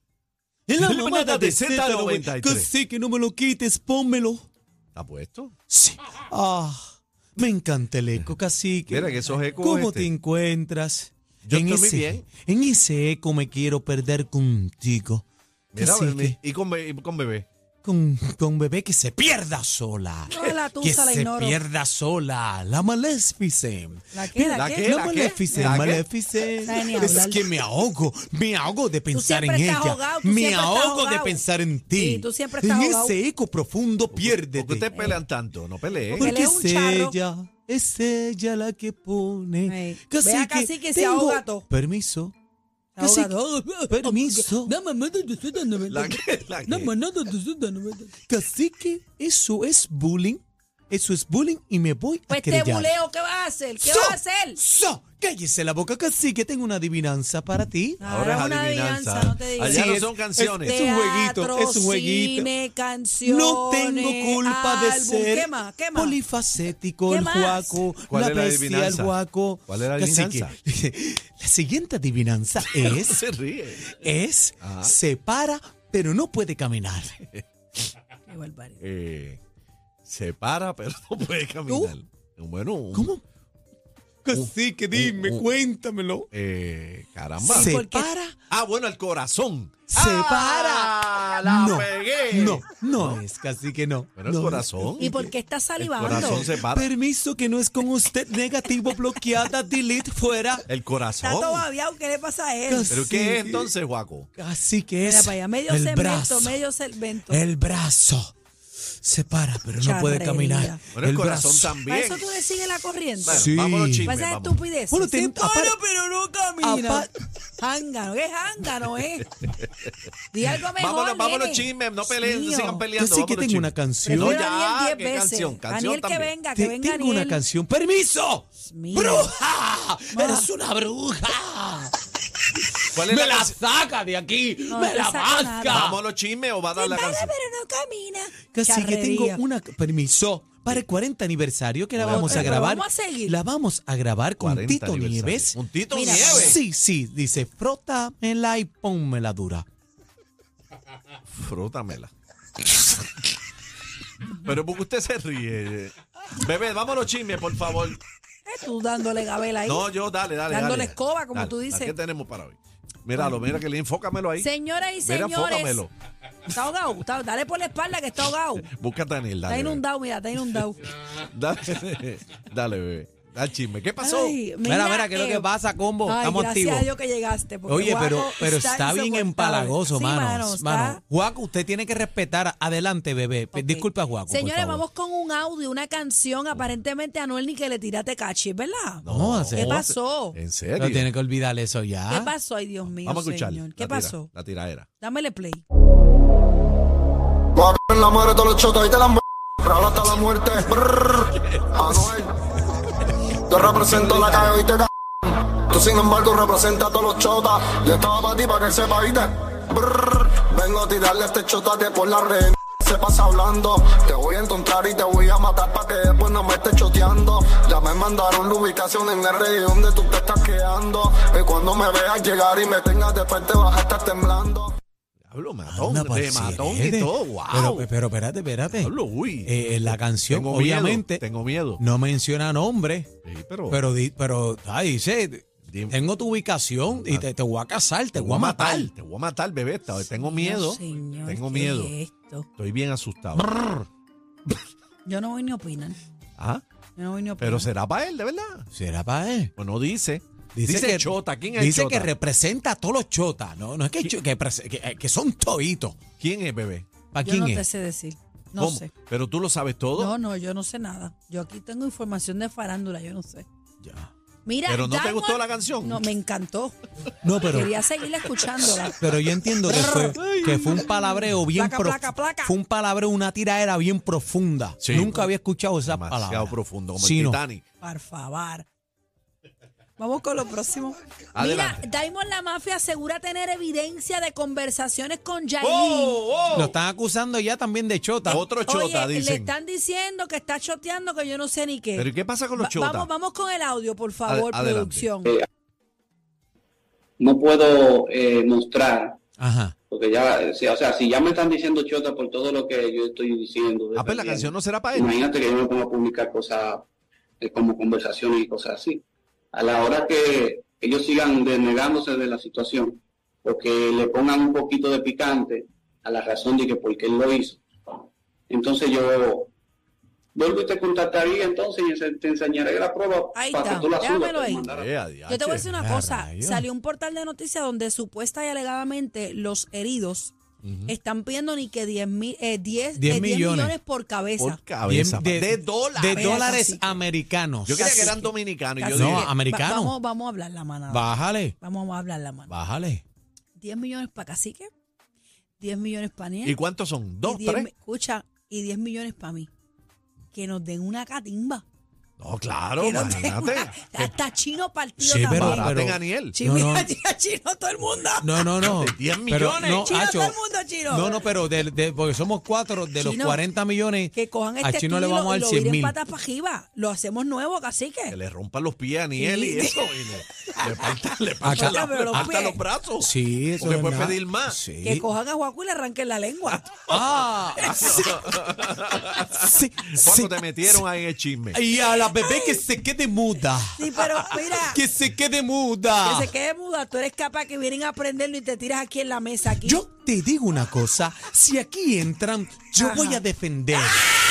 En la La manada mamada de de Z93. Z93. Que sí, que no me lo quites, pónmelo. ¿Está puesto? Sí. Ah, me encanta el eco, cacique. Mira que esos ecos, ¿Cómo este. te encuentras? Yo estoy muy ese, bien. En ese eco me quiero perder contigo. Mira, Cacique, bebé, y, con, be- y con bebé. con, con bebé que se pierda sola. No, la que tusa la se ignoro. pierda sola. La Maleficent. ¿La qué? ¿La, ¿La qué? qué? No, ¿La Maleficent, ¿La qué? Maleficent. Sabe ni Es hablar. que me ahogo, me ahogo de pensar en siempre ella. estás ahogado, tú me siempre estás ahogo de ahogado. pensar en ti. Sí, tú siempre en estás ahogado. ese eco profundo pierde. ¿Por qué ustedes pelean tanto? No peleen. Porque- Él es un Porque es charro. ella, es ella la que pone. Ey, ve a Cacique, se tengo- ahoga todo. Permiso. Se ahoga Cacique, Permiso. ¿La qué? ¿La qué? Cacique, eso es bullying. Eso es bullying y me voy a Pues te querellar. buleo, ¿qué vas a hacer? ¿Qué So, vas a hacer? so, cállese la boca, Cacique, tengo una adivinanza para ti. Ahora es una adivinanza. no te digo. este, Allá ah. Sí, no es- son canciones. es un jueguito, es un jueguito. Cine, canciones, no tengo culpa de álbum. ser ¿Qué más? ¿Qué más? polifacético, ¿Qué el más? guaco, ¿Cuál la es la bestia, el adivinanza? guaco. ¿Cuál es la Cacique, la siguiente adivinanza es, Se ríe. es, Ah. se para, pero no puede caminar. Qué barbaridad. Eh, se para, pero no puede caminar. Bueno, un- ¿Cómo? Uh, Cacique, dime, un- cuéntamelo. eh, caramba. Se porque- para, Ah, bueno, al corazón. se Ah, para. La no, pegué. no, no es, Cacique, no. Pero el no es. corazón. ¿Y por qué estás El salivando? corazón se para. Permiso que no es con usted, negativo, bloqueada, delete, fuera. El Está corazón. todo aviado, ¿qué le pasa a él? Casi- ¿Pero qué es entonces, Guaco? Así que es Mira para allá, medio el cemento, brazo. medio cemento. El brazo se para, pero no puede Charrería. caminar. Bueno, el, corazón brazo. ¿Para también. eso tú le sigues la corriente? Bueno, Sí. vámonos, chisme, Pues esa vamos. estupidez. Bueno, se ten- para, apar- pero no camina. apar- Jángano, ¿qué jángano es? eh. Di algo mejor, Vámonos, vámonos, nene. chisme. No peleen, no Mío. sigan Yo peleando. sí que vámonos, tengo una chisme. canción. No, Prefiero a ya, Daniel qué 10 veces. canción, canción Daniel también. que venga, que Te- venga tengo una Daniel. canción. ¡Permiso! mío. ¡Bruja! ¡Eres una bruja! ¿Cuál es ¡Me la la canción? saca de aquí! No, ¡Me te la saco nada. vasca! ¿Vámonos, chisme o va a Se dar la para, canción? pero no camina. Casi que tengo Charrería. una. Permiso. Para el 40 aniversario que la Bueno, vamos a pero grabar. vamos a seguir. La vamos a grabar con 40 Tito aniversario. Nieves. Un Tito Mira, Nieves. Sí, sí, dice, frótamela y pónmela dura. Frótamela. Pero porque usted se ríe. Bebé, vámonos, chisme, por favor. Eh, Tú dándole gabela ahí. No, yo, dale, dale. Dándole dale. escoba, como tú dices. ¿Qué tenemos para hoy? Míralo, mira que le enfócamelo ahí. Señoras y Mira, señores. enfócamelo. Está ahogado. está- dale por la espalda que está ahogado. Búscate en él, dale. Está bebé. inundado, mira, está inundado. Dale, dale, bebé. Da chisme. ¿Qué pasó? Ay, eh, Mira, mira, ¿qué es lo que pasa, combo? ay, Estamos gracias activos. a Dios que llegaste. porque Oye, Guaco pero, pero está, bien insoportable. empalagoso, Sí, mano. mano, está- mano. Juaco, usted tiene que respetar. Adelante, bebé. Pe- Ok. Disculpa, Juaco. por Señores, favor. vamos con un audio, una canción. Aparentemente a Noel ni que le tiraste cachi, ¿verdad? No, hace- ¿Qué pasó? ¿En No serio? tiene que olvidar eso ya. ¿Qué pasó? Ay, Ah, Dios mío, Vamos a escuchar. señor. ¿Qué la tira- pasó? la tiradera. Dámele play. Cabrón, la madre de todos los chotos, ahí te la m- Real hasta la muerte. Brrr. Anuel. Yo represento la calle, oíste, cabrón. Tú, sin embargo, representas a todos los chotas. Yo estaba para ti, para que sepa, oíste. Brrr. Vengo a tirarle a este chotate por la red. Se pasa hablando, te voy a encontrar y te voy a matar para que después no me estés choteando. Ya me mandaron la ubicación en el rey donde tú te estás quedando. Y cuando me veas llegar y me tengas de frente, vas a estar temblando. Hablo matón, Anda, de pues, matón si y eres. todo. Wow. Pero, pero espérate, espérate. Hablo, uy. Eh, en la canción, tengo obviamente, Miedo, tengo miedo. no menciona nombre. Sí, pero, Pero, di- pero ah, dice, Dime. Ah. tengo tu ubicación y te, te voy a casar, te voy a matar. Te voy a matar, bebé. Te- Tengo miedo. Dios, señor, tengo ¿qué miedo. es esto? Estoy bien asustado. Yo no voy ni a opinar. Ajá. Yo no voy ni a opinar. Ah, Pero será para él, de verdad. ¿Será para él? Pues no dice. Dice, Chota. ¿Quién es el Dice Chota? que representa a todos los chotas. No, no es que, cho- que, prese- que- que son toditos. ¿Quién es, bebé? ¿Para yo quién no te es? sé decir. No ¿Cómo? sé. Pero tú lo sabes todo. No, no, yo no sé nada. Yo aquí tengo información de farándula, yo no sé. Ya. Mira, ¿Pero no te Damon- gustó la canción? No, me encantó. No, pero, Quería seguir escuchándola. pero yo entiendo que fue, que fue un palabreo bien Placa, prof- placa, placa. Fue un palabreo, una tiraera bien profunda. Sí. Nunca había escuchado esa Demasiado palabra. profundo, como Sí, el no. Titanic. Por favor. Vamos con lo próximo. Adelante. Mira, Diamond La Mafia asegura tener evidencia de conversaciones con Yailin. ¡Oh, oh! Lo están acusando ya también de chota. Otro chota, Oye, le dicen. están diciendo que está choteando que yo no sé ni qué. ¿Pero y qué pasa con los Va- chotas? Vamos, vamos con el audio, por favor, adelante. producción. no puedo eh, mostrar, Ajá. porque ya, eh, si- o sea, si ya me están diciendo chota por todo lo que yo estoy diciendo, Ah, pues la canción no será para Eh, él. imagínate que yo me pongo a publicar cosas eh, como conversaciones y cosas así. A la hora que ellos sigan denegándose de la situación, o que le pongan un poquito de picante a la razón de que por qué él lo hizo, entonces yo vuelvo y te contactaría entonces y se- te enseñaré la prueba Ahí para está, que tú la subas. déjamelo puedes ahí. mandar a- Eh, Yo te voy a decir una Ah, cosa. rayos. Salió un portal de noticias donde supuesta y alegadamente los heridos están pidiendo ni que 10, mil, eh, 10, eh, 10 10 millones. millones. por cabeza. Por cabeza. Bien, pa- de dólares. De Mira, dólares cacique. americanos. Yo creía que Cacique. eran dominicanos. y Yo Así No, que dije, americano. va- vamos, vamos a hablar la manada. Bájale, Vamos a hablar la manada. bájale. 10 millones para Cacique, 10 millones para Niel. ¿y cuántos son? y ¿Dos, 10 mi- tres? Escucha, y 10 millones para mí. Que nos den una catimba. No, claro, Que nos den imagínate. una- Hasta chino partido Sí, pero- también. Baraten pero- a Niel. Chino, No, no. mira, chino todo el mundo. No, no, no. De 10 Pero, millones. no, Chino, Acho, todo el mundo, chino. No, no, pero de- de- porque somos cuatro de los Chino, 40 millones. Que cojan a este Chino le estudio vamos a y dar lo 100 viren mil. patas para arriba. Lo hacemos nuevo, Que cacique. le rompan los pies a Niel y Sí. eso. y le, le partan, le partan Acá- la- Pero le los partan pies. los brazos. Sí, eso Porque es puede verdad. pedir más. Sí. Que cojan a Juaco y le arranquen la lengua. Ah, sí, sí. Juaco, te metieron ahí en el chisme. Y a la bebé que se quede muda. Sí, pero mira, Que se quede muda. que se quede muda. Tú eres capaz que vienen a aprenderlo y te tiras aquí en la mesa. aquí. Yo te digo una cosa, si aquí entran, yo Ajá. voy a defender.